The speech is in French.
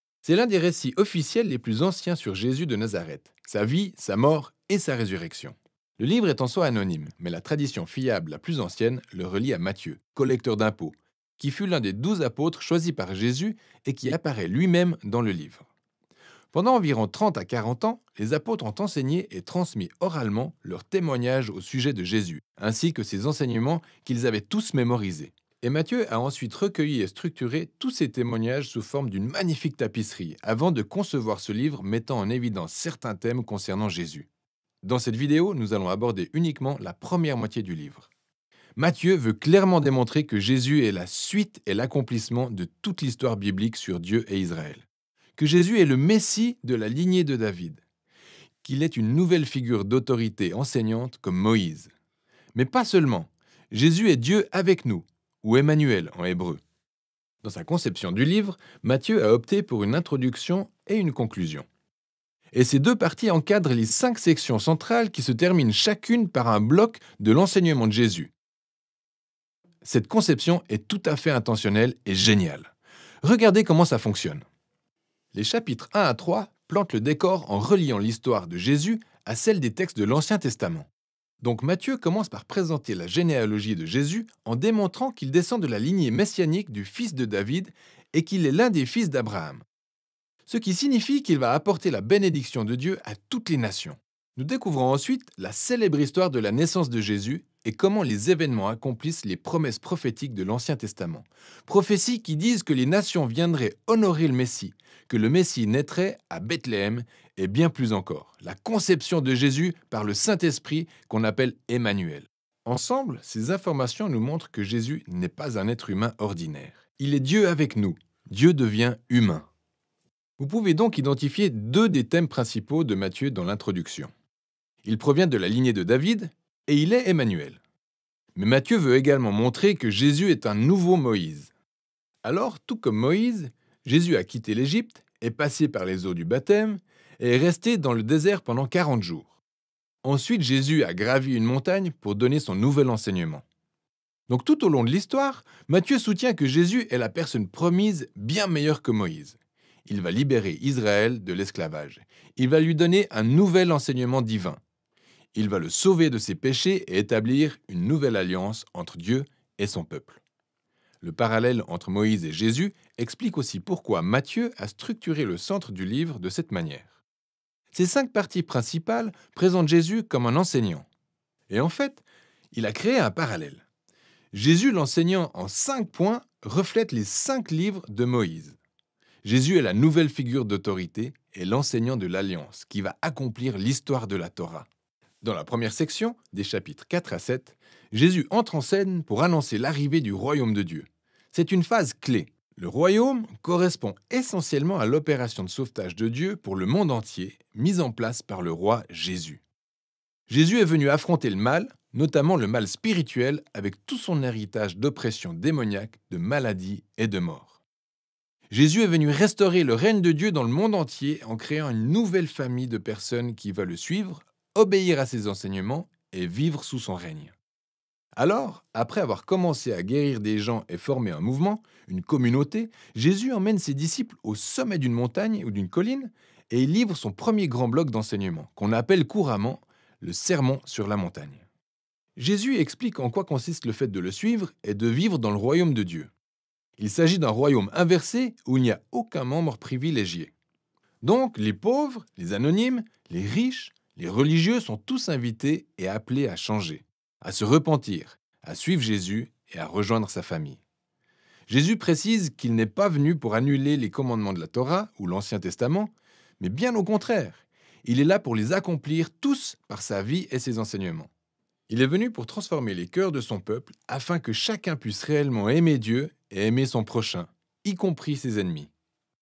C'est l'un des récits officiels les plus anciens sur Jésus de Nazareth, sa vie, sa mort et sa résurrection. Le livre est en soi anonyme, mais la tradition fiable la plus ancienne le relie à Matthieu, collecteur d'impôts, qui fut l'un des douze apôtres choisis par Jésus et qui apparaît lui-même dans le livre. Pendant environ 30 à 40 ans, les apôtres ont enseigné et transmis oralement leurs témoignages au sujet de Jésus, ainsi que ses enseignements qu'ils avaient tous mémorisés. Et Matthieu a ensuite recueilli et structuré tous ces témoignages sous forme d'une magnifique tapisserie, avant de concevoir ce livre mettant en évidence certains thèmes concernant Jésus. Dans cette vidéo, nous allons aborder uniquement la première moitié du livre. Matthieu veut clairement démontrer que Jésus est la suite et l'accomplissement de toute l'histoire biblique sur Dieu et Israël que Jésus est le Messie de la lignée de David, qu'il est une nouvelle figure d'autorité enseignante comme Moïse. Mais pas seulement, Jésus est Dieu avec nous, ou Emmanuel en hébreu. Dans sa conception du livre, Matthieu a opté pour une introduction et une conclusion. Et ces deux parties encadrent les cinq sections centrales qui se terminent chacune par un bloc de l'enseignement de Jésus. Cette conception est tout à fait intentionnelle et géniale. Regardez comment ça fonctionne. Les chapitres 1 à 3 plantent le décor en reliant l'histoire de Jésus à celle des textes de l'Ancien Testament. Donc Matthieu commence par présenter la généalogie de Jésus en démontrant qu'il descend de la lignée messianique du fils de David et qu'il est l'un des fils d'Abraham. Ce qui signifie qu'il va apporter la bénédiction de Dieu à toutes les nations. Nous découvrons ensuite la célèbre histoire de la naissance de Jésus et comment les événements accomplissent les promesses prophétiques de l'Ancien Testament. Prophéties qui disent que les nations viendraient honorer le Messie, que le Messie naîtrait à Bethléem et bien plus encore, la conception de Jésus par le Saint-Esprit qu'on appelle Emmanuel. Ensemble, ces informations nous montrent que Jésus n'est pas un être humain ordinaire. Il est Dieu avec nous. Dieu devient humain. Vous pouvez donc identifier deux des thèmes principaux de Matthieu dans l'introduction. Il provient de la lignée de David et il est Emmanuel. Mais Matthieu veut également montrer que Jésus est un nouveau Moïse. Alors, tout comme Moïse, Jésus a quitté l'Égypte, est passé par les eaux du baptême et est resté dans le désert pendant 40 jours. Ensuite, Jésus a gravi une montagne pour donner son nouvel enseignement. Donc tout au long de l'histoire, Matthieu soutient que Jésus est la personne promise bien meilleure que Moïse. Il va libérer Israël de l'esclavage. Il va lui donner un nouvel enseignement divin. Il va le sauver de ses péchés et établir une nouvelle alliance entre Dieu et son peuple. Le parallèle entre Moïse et Jésus explique aussi pourquoi Matthieu a structuré le centre du livre de cette manière. Ces cinq parties principales présentent Jésus comme un enseignant. Et en fait, il a créé un parallèle. Jésus l'enseignant en cinq points reflète les cinq livres de Moïse. Jésus est la nouvelle figure d'autorité et l'enseignant de l'alliance qui va accomplir l'histoire de la Torah. Dans la première section, des chapitres 4 à 7, Jésus entre en scène pour annoncer l'arrivée du royaume de Dieu. C'est une phase clé. Le royaume correspond essentiellement à l'opération de sauvetage de Dieu pour le monde entier, mise en place par le roi Jésus. Jésus est venu affronter le mal, notamment le mal spirituel, avec tout son héritage d'oppression démoniaque, de maladie et de mort. Jésus est venu restaurer le règne de Dieu dans le monde entier en créant une nouvelle famille de personnes qui va le suivre, obéir à ses enseignements et vivre sous son règne. Alors, après avoir commencé à guérir des gens et former un mouvement, une communauté, Jésus emmène ses disciples au sommet d'une montagne ou d'une colline et il livre son premier grand bloc d'enseignement, qu'on appelle couramment le sermon sur la montagne. Jésus explique en quoi consiste le fait de le suivre et de vivre dans le royaume de Dieu. Il s'agit d'un royaume inversé où il n'y a aucun membre privilégié. Donc les pauvres, les anonymes, les riches, les religieux sont tous invités et appelés à changer, à se repentir, à suivre Jésus et à rejoindre sa famille. Jésus précise qu'il n'est pas venu pour annuler les commandements de la Torah ou l'Ancien Testament, mais bien au contraire, il est là pour les accomplir tous par sa vie et ses enseignements. Il est venu pour transformer les cœurs de son peuple afin que chacun puisse réellement aimer Dieu et aimer son prochain, y compris ses ennemis.